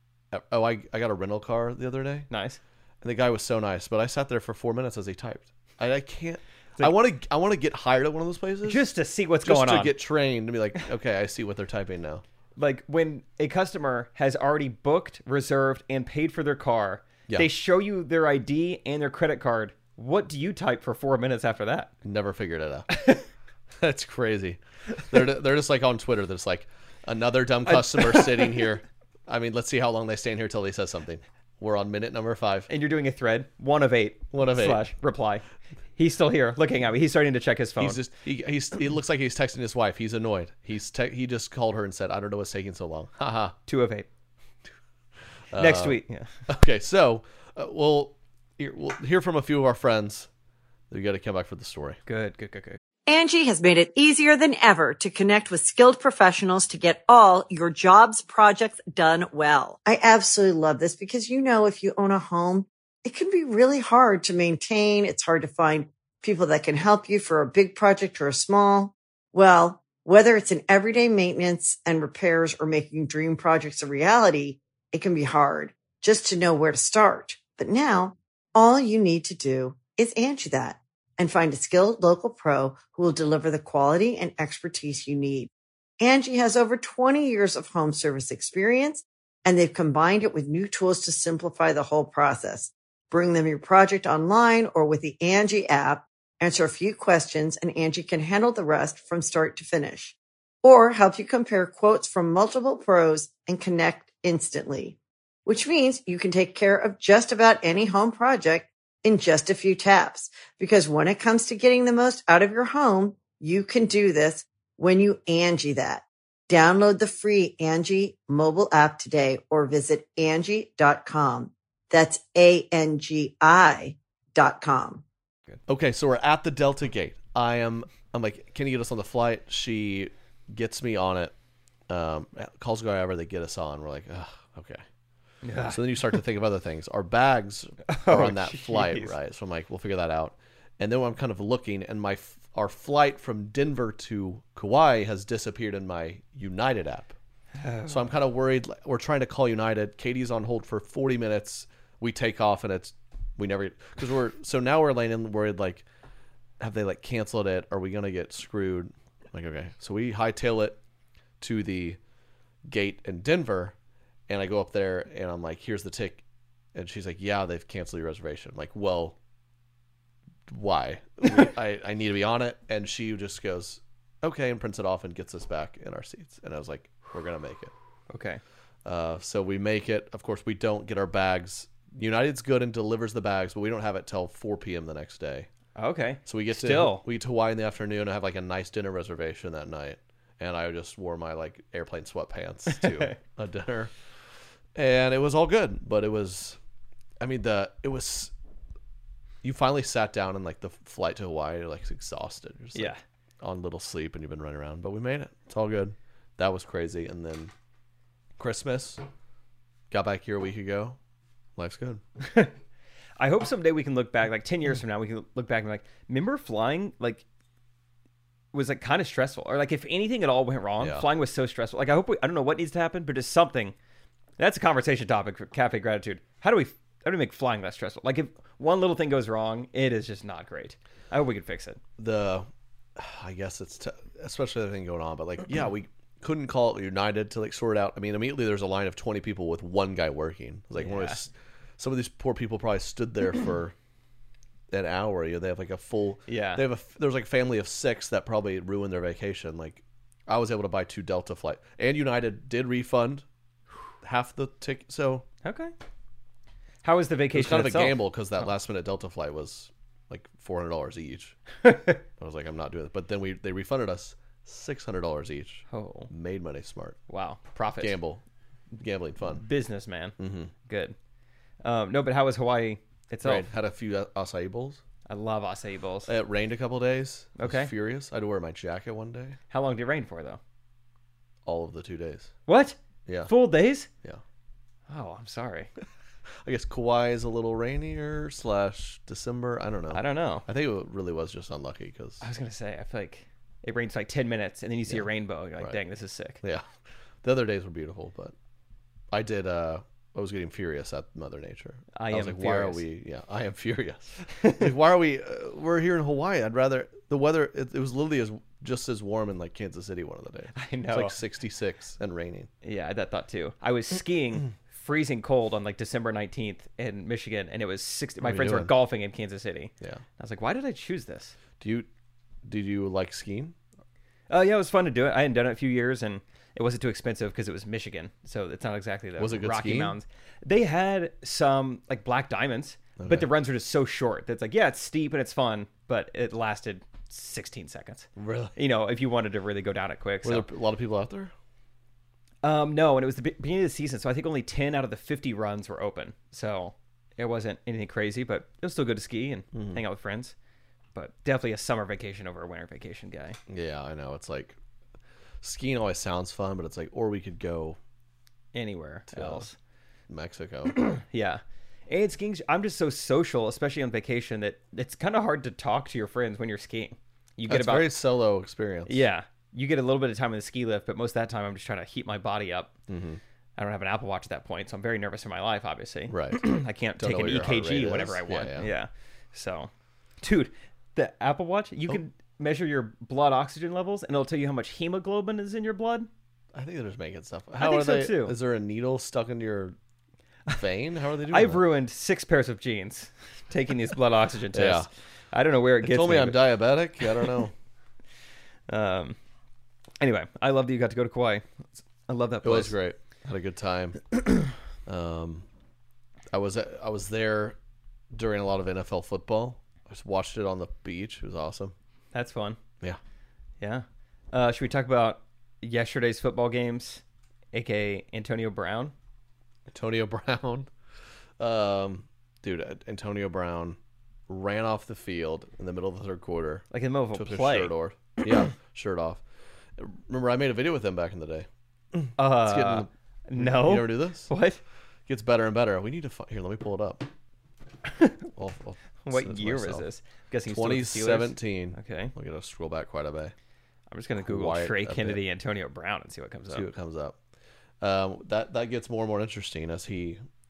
Oh, I, I got a rental car the other day, Nice. and the guy was so nice. But I sat there for four minutes as he typed. I, I can't. I want to. I want to get hired at one of those places Just to see what's just going to on. get trained to be like, okay, I see what they're typing now. like when a customer has already booked, reserved, and paid for their car, Yeah. they show you their ID and their credit card. What do you type for four minutes after that? Never figured it out. That's crazy. They're they're just like on Twitter. There's like another dumb customer sitting here. I mean, let's see how long they stay in here till they says something. We're on minute number five. and you're doing a thread, one of eight, One of eight. slash reply. He's still here, looking at me. He's starting to check his phone. He's just he he's, he looks like he's texting his wife. He's annoyed. He's te- he just called her and said, "I don't know what's taking so long." Haha. Two of eight. Uh, Next week, yeah. Okay, so uh, we'll hear- we'll hear from a few of our friends. We got to come back for the story. Good, good, good, good. Angie has made it easier than ever to connect with skilled professionals to get all your jobs projects done well. I absolutely love this because, you know, if you own a home, it can be really hard to maintain. It's hard to find people that can help you for a big project or a small. Well, whether it's in everyday maintenance and repairs or making dream projects a reality, it can be hard just to know where to start. But now all you need to do is Angie that and find a skilled local pro who will deliver the quality and expertise you need. Angie has over 20 years of home service experience and they've combined it with new tools to simplify the whole process. Bring them your project online or with the Angie app, answer a few questions and Angie can handle the rest from start to finish or help you compare quotes from multiple pros and connect instantly, which means you can take care of just about any home project in just a few taps. Because when it comes to getting the most out of your home, you can do this when you Angie that. Download the free Angie mobile app today or visit Angie.com. That's A-N-G-I dot com. Okay, so we're at the Delta Gate. I am. I'm like, can you get us on the flight? She gets me on it. Um, calls go however they get us on. We're like, Ugh, okay. So then you start to think of other things. Our bags are Oh, on that flight, jeez. right? So I'm like, we'll figure that out. And then I'm kind of looking, and my f- our flight from Denver to Kauai has disappeared in my United app. So I'm kind of worried. like, We're trying to call United. Katie's on hold for 40 minutes. We take off, and it's we never because we're so now we're laying worried like have they like canceled it? Are we gonna get screwed? Like, okay. So we hightail it to the gate in Denver and I go up there and I'm like, here's the tick and she's like, Yeah, they've canceled your reservation. I'm like, well why? I, I need to be on it and she just goes, Okay, and prints it off and gets us back in our seats. And I was like, We're gonna make it. Okay. Uh, so we make it. Of course, we don't get our bags. United's good and delivers the bags, but we don't have it till 4 p.m. the next day. Okay. So we get Still. to we get to Hawaii in the afternoon. and have like a nice dinner reservation that night, and I just wore my like airplane sweatpants to a dinner, and it was all good. But it was, I mean the it was. You finally sat down and like the flight to Hawaii, you're like exhausted. You're just, like, Yeah. on little sleep, and you've been running around, but we made it. It's all good. That was crazy. And then Christmas, got back here a week ago. Life's good. I hope someday we can look back, like ten years from now, we can look back and be like, remember flying like was like kind of stressful, or like if anything at all went wrong, Yeah. flying was so stressful. Like I hope we, I don't know what needs to happen, but just something. That's a conversation topic for Cafe Gratitude. How do we how do we make flying less stressful? Like if one little thing goes wrong, it is just not great. I hope we can fix it. the I guess it's t- especially the thing going on, but like yeah, we couldn't call it United to like sort it out. I mean, immediately there's a line of 20 people with one guy working. It's like one of those- some of these poor people probably stood there for an hour. You know, they have like a full Yeah. They have a there's like a family of six that probably ruined their vacation. Like I was able to buy two Delta flight and United did refund half the ticket. So Okay. How is the vacation? it's kind of itself? a gamble because that Oh. last minute Delta flight was like four hundred dollars each. I was like, I'm not doing it. But then we they refunded us six hundred dollars each. Oh Made money smart. wow, profit Gamble, gambling fun. businessman. Mm-hmm. Good. Um, no, but how was Hawaii itself? Right. Had a few a- acai bowls. I love acai bowls. It rained a couple days. I was Okay. furious. I had to wear my jacket one day. How long did it rain for though? All of the two days. What? Yeah. Full days? Yeah. Oh, I'm sorry. I guess Kauai is a little rainier slash December. I don't know. I don't know. I think it really was just unlucky because I was gonna say I feel like it rains for like ten minutes and then you see a rainbow. And you're like, dang, this is sick. Yeah. The other days were beautiful, but I did uh I was getting furious at Mother Nature. I was am like, why are furious. we? Yeah, I am furious. like, why are we? Uh, we're here in Hawaii. I'd rather the weather. It, it was literally as just as warm in like Kansas City one of the days. I It's know. like 66 and raining. Yeah, I had that thought too. I was skiing freezing cold on like December nineteenth in Michigan, and it was sixty. My you friends were doing? golfing in Kansas City. Yeah. I was like, why did I choose this? Do you? Did you like skiing? Uh, yeah, it was fun to do it. I hadn't done it in a few years, and it wasn't too expensive because it was Michigan, so it's not exactly the Was it good Rocky skiing? Mountains. They had some like black diamonds, but the runs were just so short that it's like, yeah, it's steep and it's fun, but it lasted 16 seconds. Really? You know, if you wanted to really go down it quick. Were So. there a lot of people out there? Um, no, and it was the be- beginning of the season, so I think only 10 out of the 50 runs were open. So it wasn't anything crazy, but it was still good to ski and Mm-hmm. hang out with friends. But definitely a summer vacation over a winter vacation guy. Yeah, I know. It's like skiing always sounds fun, but it's like, or we could go Anywhere else. Mexico. Yeah. And skiing, I'm just so social, especially on vacation, that it's kind of hard to talk to your friends when you're skiing. You get it's a about very solo experience. yeah, you get a little bit of time in the ski lift, but most of that time I'm just trying to heat my body up. Mm-hmm. I don't have an Apple Watch at that point, so I'm very nervous for my life, obviously. Right. I can't Don't know take an E what your heart rate EKG whenever is. I Yeah, want. yeah. Yeah, So, dude, the Apple Watch, Oh. you can measure your blood oxygen levels, and it'll tell you how much hemoglobin is in your blood. I think they're just making stuff. How think are so, they? too. Is there a needle stuck into your vein? How are they doing? I've that? ruined six pairs of jeans taking these blood oxygen Yeah. tests. I don't know where it They gets told me me, I'm but- diabetic. I don't know. Um, anyway, I love that you got to go to Kauai. I love that It was place. great. Had a good time. um, I was I was there during a lot of NFL football. I just watched it on the beach. It was awesome. That's fun. Yeah. Yeah. Uh, should we talk about yesterday's football games, aka Antonio Brown? Antonio Brown. Um, dude, uh, Antonio Brown ran off the field in the middle of the third quarter. Like in the middle of a Took his play. shirt off. Yeah, shirt off. Remember, I made a video with him back in the day. Uh, You no. ever do this? what? Gets better and better. We need to find. Here, let me pull it up. I'll- I'll send it What to year was myself. this? I'm guessing he's still with the Steelers? 2017. Okay. Oh. We're going to scroll back quite a bit. I'm just gonna Google Quiet Trey a bit. Kennedy, Antonio Brown, and see what comes See up. what comes up. Um, that that gets more and more interesting as he